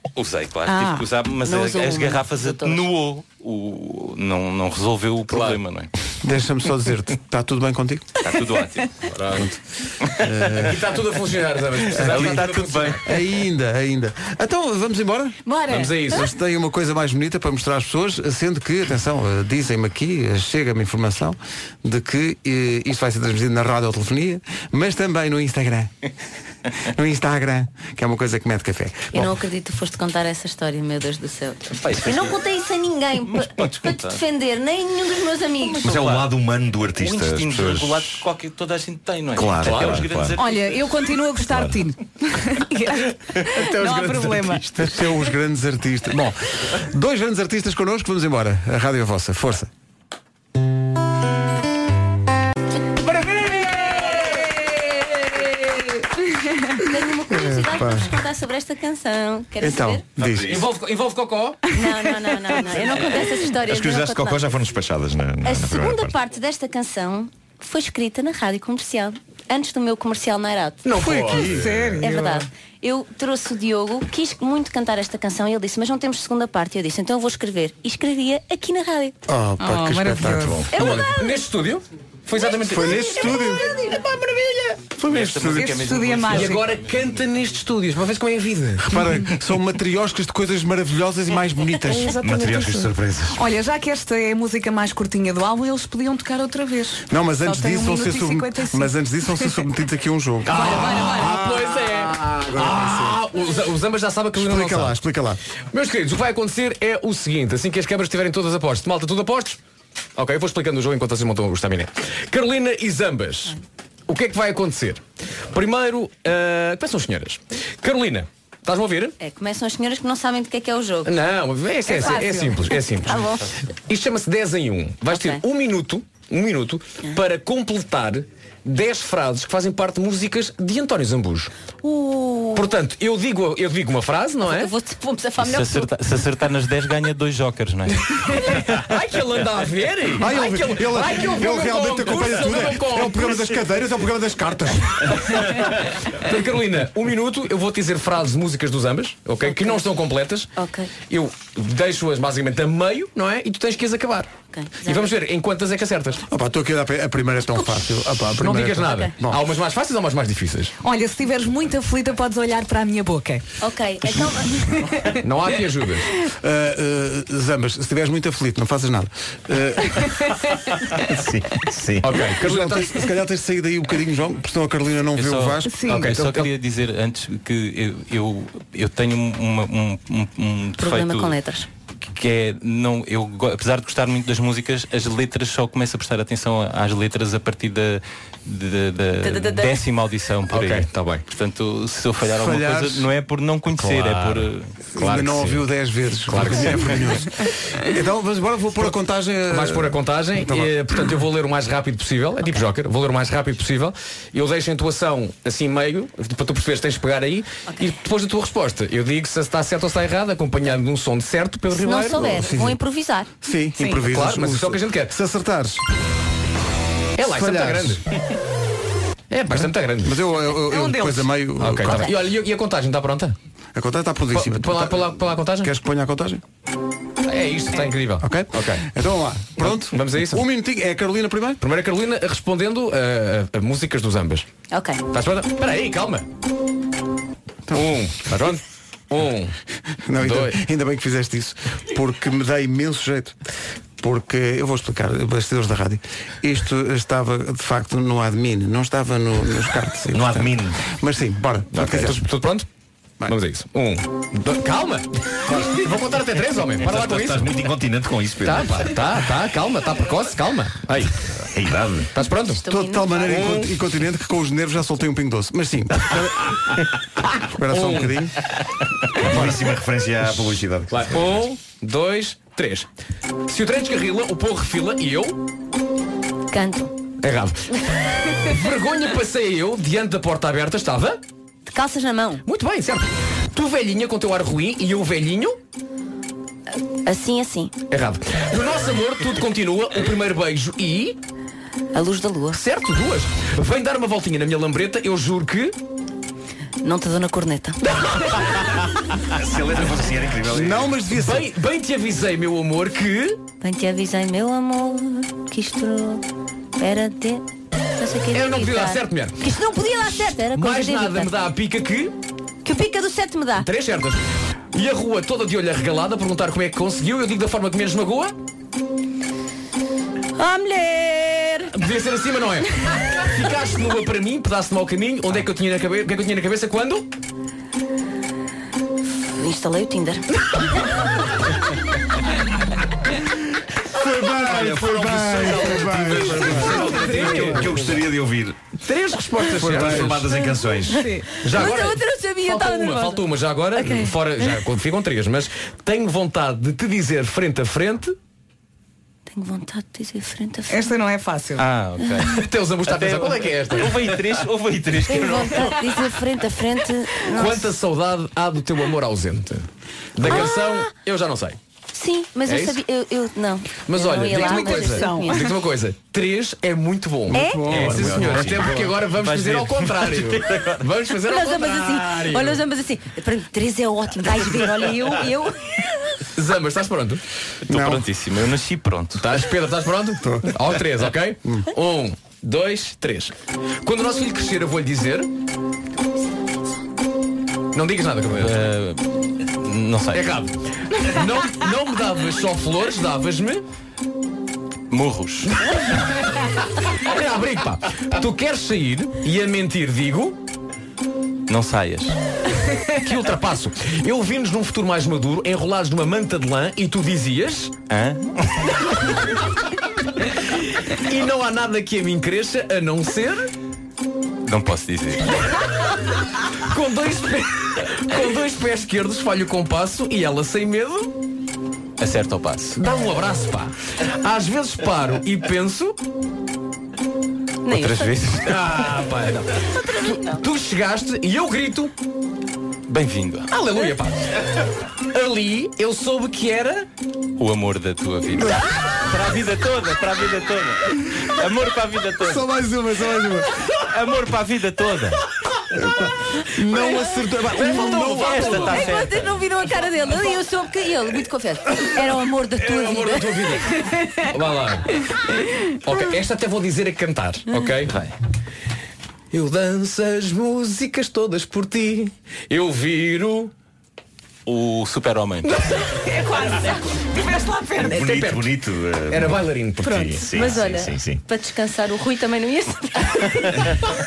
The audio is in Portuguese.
Usei, claro, Ah, tive que usar, mas não a- as, usou uma, garrafas atenuou. O, não, não resolveu o problema, não é? Deixa-me só dizer-te, está tudo bem contigo? Está tudo ótimo. Eh, E está tudo a funcionar, sabes? Precisava Ali estar está tudo bem. Ainda, ainda. Então, vamos embora? Bora. Vamos a isso. Mas tem uma coisa mais bonita para mostrar às pessoas, sendo que, atenção, eh, dizem-me aqui, eh, chega-me informação de que eh, isto vai ser transmitido na rádio ou telefonia, mas também no Instagram. No Instagram, que é uma coisa que mete café. Eu não acredito que foste contar essa história, meu Deus do céu. Pai, isso Eu não é- contei isso a ninguém pa- para, podes te tá. contar. defender, nem nenhum dos meus amigos. Mas é o um lado humano do O artista. as instinto pessoas- regulado que qualquer, toda a gente tem, não é? Claro, Até claro, os grandes claro. Olha, eu continuo a gostar de ti. não há problema. Artistas são os grandes artistas. Bom, dois grandes artistas connosco, vamos embora. A rádio é vossa, força. Tenho uma curiosidade para vos contar sobre esta canção. Queres saber? Envolve, envolve cocó? Não, não, não, não, não. Eu não conto essas histórias. As curiosidades de não conto Cocó nada. já foram despachadas na, na, na A primeira segunda parte desta canção foi escrita na rádio comercial, antes do meu comercial na Arauto. Não Foi foi. aqui? É Sério? verdade. Eu trouxe o Diogo, quis muito cantar esta canção e ele disse, mas não temos segunda parte. E Eu disse, então eu vou escrever. E escrevia aqui na rádio. Oh, pá, que espetáculo. É verdade. Neste estúdio? Foi exatamente Foi neste estúdio. É uma maravilha. Foi neste estúdio. é mesmo Este estúdio é gostosa. E mágico. agora canta nestes estúdios, para ver como é a vida. Repara, são matrioscas de coisas maravilhosas e mais bonitas. É exatamente Matrioscas de isso. surpresas. Olha, já que esta é a música mais curtinha do álbum, eles podiam tocar outra vez. Não, mas Só antes, tem disso, um vão ser minuto e submet- 55. mas antes disso vão ser submetidos aqui a um jogo. Ah, pois é. Ah, os- os ambas já sabem que o Lino não Explica lá, sabe. explica lá. Meus queridos, o que vai acontecer é o seguinte, assim que as câmaras estiverem todas apostas. Malta, tudo apostos? Ok, eu vou explicando o jogo enquanto vocês montam o estaminé. Carolina e Zambas, o que é que vai acontecer? Primeiro, ah, quais são as senhoras? Carolina, estás-me a ouvir? É, começam as senhoras que não sabem do que é que é o jogo. Não, é, é, é, fácil. é simples, é simples. Tá bom. Isto chama-se 10 em 1. Vais ter um minuto, um minuto, Ah. para completar 10 frases que fazem parte de músicas de António Zambujo. Portanto, eu digo, eu digo uma frase, não é? Uh. Eu vou-te vou safar Se melhor que tu. acertar, se acertar nas 10 ganha dois jokers, não é? Ai que ele anda a ver! Ai, ele, que ele- ai, que eu vou ele ao realmente concurso, acompanha eu tudo. vou É, ao é o programa concurso. das cadeiras, é o programa das cartas. Então, Carolina, um minuto, eu vou dizer frases de músicas dos ambas, ok? Que não estão completas. Ok. Eu deixo-as basicamente a meio, não é? E tu tens que as acabar. E vamos ver em quantas é que acertas. Opa, estou aqui a dar a primeira é tão fácil. Opa, a Não primeira é digas tão- nada. Bom. Há umas mais fáceis ou umas mais difíceis? Olha, se estiveres muito aflita, podes olhar para a minha boca. Ok, então. Não há que ajudas. Ah, ah, Zambas, se estiveres muito aflito, não fazes nada. Ah, sim, sim. Ok, João, tens- se calhar tens de sair daí um bocadinho, João, porque senão a Carolina não vê só- o Vasco. Ok, Então- só queria dizer antes que eu, eu, eu tenho uma- um, um, um defeito Problema com letras. que é não eu go- apesar de gostar muito das músicas as letras só começo a prestar atenção às letras a partir da, da- da Da- da- da- décima audição por Ok, aí está bem portanto se eu falhar Se alguma falhares- coisa não é por não conhecer Claro. é por eh, Ainda não ouviu 10 vezes. Claro que porque sim. é vergonhoso. Então, mas agora vou pôr a contagem. eh, Vais pôr a contagem, Tá bom. eh, portanto eu vou ler o mais rápido possível, é tipo Joker, vou ler o mais rápido possível, eu deixo a intuação assim meio, para tu perceberes tens de pegar aí, e depois da tua resposta, eu digo se está certo ou se está errado, acompanhando de um som de certo, Pedro Se Ribeiro. não souber, vou improvisar. Sim, Sim. improvisas. Claro, mas isso é o que a gente quer. Se acertares. É lá, isso é muito Falhares. grande. É bastante grande. Mas eu, eu, eu, É um depois deles. a meio. Ok, tá bem. E olha, e a- e a contagem está pronta? A contagem está prontíssima. Põe lá- põe lá- põe lá a contagem? Queres que ponha a contagem? É isto, está incrível. Ok? Ok. Então vamos lá. Pronto? Vamos a isso? Um minutinho. É a Carolina primeiro? Primeira Carolina respondendo a, a- a músicas dos ambas. Ok. Estás pronta? Espera aí, calma. Um. Então, Estás pronto? Um. Não, ainda, Dois. ainda bem que fizeste isso, porque me dá imenso jeito. Porque, eu vou explicar, bastidores da rádio, isto estava de facto no admin, não estava no, nos cards. No admin. Mas sim, bora. Ok, tudo, tudo pronto? Vamos a isso. Um. dois- calma! Vou contar até três, homem. Para lá com isso. Estás muito incontinente com isso, Pedro. Tá, pá, tá, tá, calma, tá precoce, calma. Aí. A idade. Um. Estás pronto? Um. Estou de tal maneira incont- incontinente que com os nervos já soltei um pingo doce. Mas sim. Espera só um bocadinho. Belíssima referência à publicidade. Vai. Um, dois, três. Se o trem descarrila, o povo refila e eu. Canto. Errado. Vergonha passei eu, diante da porta aberta estava. De calças na mão. Muito bem, certo. Tu velhinha com teu ar ruim e eu velhinho. Assim, assim. Errado. No nosso amor, tudo continua. O primeiro beijo e. A luz da lua. Certo, duas. Vem dar uma voltinha na minha lambreta, eu juro que. Não te dou na corneta. Se a letra fosse assim, era incrível. Não, mas devia ser. Bem, bem te avisei, meu amor, que. Bem te avisei, meu amor, que isto era de. Não sei o que Eu não podia dar evitar. certo, mulher. Que isto não podia dar certo, era coisa Mais de nada evitar. me dá a pica que. Que o pica do sete me dá. Três certas. E a rua toda de olho arregalada, a perguntar como é que conseguiu, eu digo da forma que menos magoa. Ah, mulher! Devia ser acima, não é? Ficaste nua para mim, pedaço-me ao caminho, onde é que eu tinha na cabeça? O que é que eu tinha na cabeça quando? Instalei o Tinder. Foi bem, foi bem. É Que, eu gostaria de ouvir. Três respostas Foram certas. transformadas em canções. Sim. Já Mas agora, a outra não sabia, eu falta estava uma, nervosa. falta uma já agora, Ok. fora, já ficam três, mas tenho vontade de te dizer frente a frente. Tenho vontade de dizer frente a frente. Esta não é fácil. Ah, ok. Até os ambos está a Até- pensar, qual é que é esta? Houve aí três, houve aí três Tenho vontade de dizer frente a frente. Nossa. Quanta saudade há do teu amor ausente? Da Ah! canção, eu já não sei. Sim, mas É eu isso? sabia. Eu, eu- não. Mas Eu olha, não ia digo-te lá, uma mas coisa. eu conheço. Digo-te uma coisa. Três é muito bom. Muito bom. É, sim, Muito senhor. bom. Até porque agora vamos Vais fazer ver. ao contrário. Vamos fazer ao Nós ambas contrário. assim. Olha, nós ambas assim. Para mim, três é ótimo. Vais ver, olha, eu, eu. Zambas, estás pronto? Estou prontíssimo, eu nasci pronto. Estás, Pedro, estás pronto? Estou. Ao três, ok? Um, dois, três. Quando o nosso filho crescer, eu vou-lhe dizer. Não digas nada, Camilo. Uh, não sei. Errado. Não, não me davas só flores, davas-me. Murros. Olha, abrigo, pá. Tu queres sair e a mentir, digo. Não saias. Que ultrapasso. Eu vi-nos num futuro mais maduro, enrolados numa manta de lã, e tu dizias. Hã? E não há nada que a mim cresça a não ser. Não posso dizer. Com dois, pé- com dois pés esquerdos falho o compasso e ela sem medo Acerta o passo. dá um abraço, pá. Às vezes paro e penso. Nem Outras eu. vezes. Ah, pá, não. Tu, tu chegaste e eu grito. Bem-vindo. Aleluia, pá. Ali eu soube que era. O amor da tua vida. Para a vida toda, para a vida toda. Amor para a vida toda. Só mais uma, só mais uma. Amor para a vida toda. Não acertou. Faltou uma, faltou Esta uma. tá certa. Vocês não viram a cara dele. Ali eu soube que. Ele, muito confesso. Era o amor da tua vida. amor da tua Vai lá. Ok, esta até vou dizer a cantar, ok? Vai. Eu danço as músicas todas por ti. Eu viro. O super-homem. É quase. Estiveste lá perto. Bonito, bonito. eh, Era bailarino por Pronto, ti. sim, mas sim, olha, sim, sim. para descansar, o Rui também não ia saber.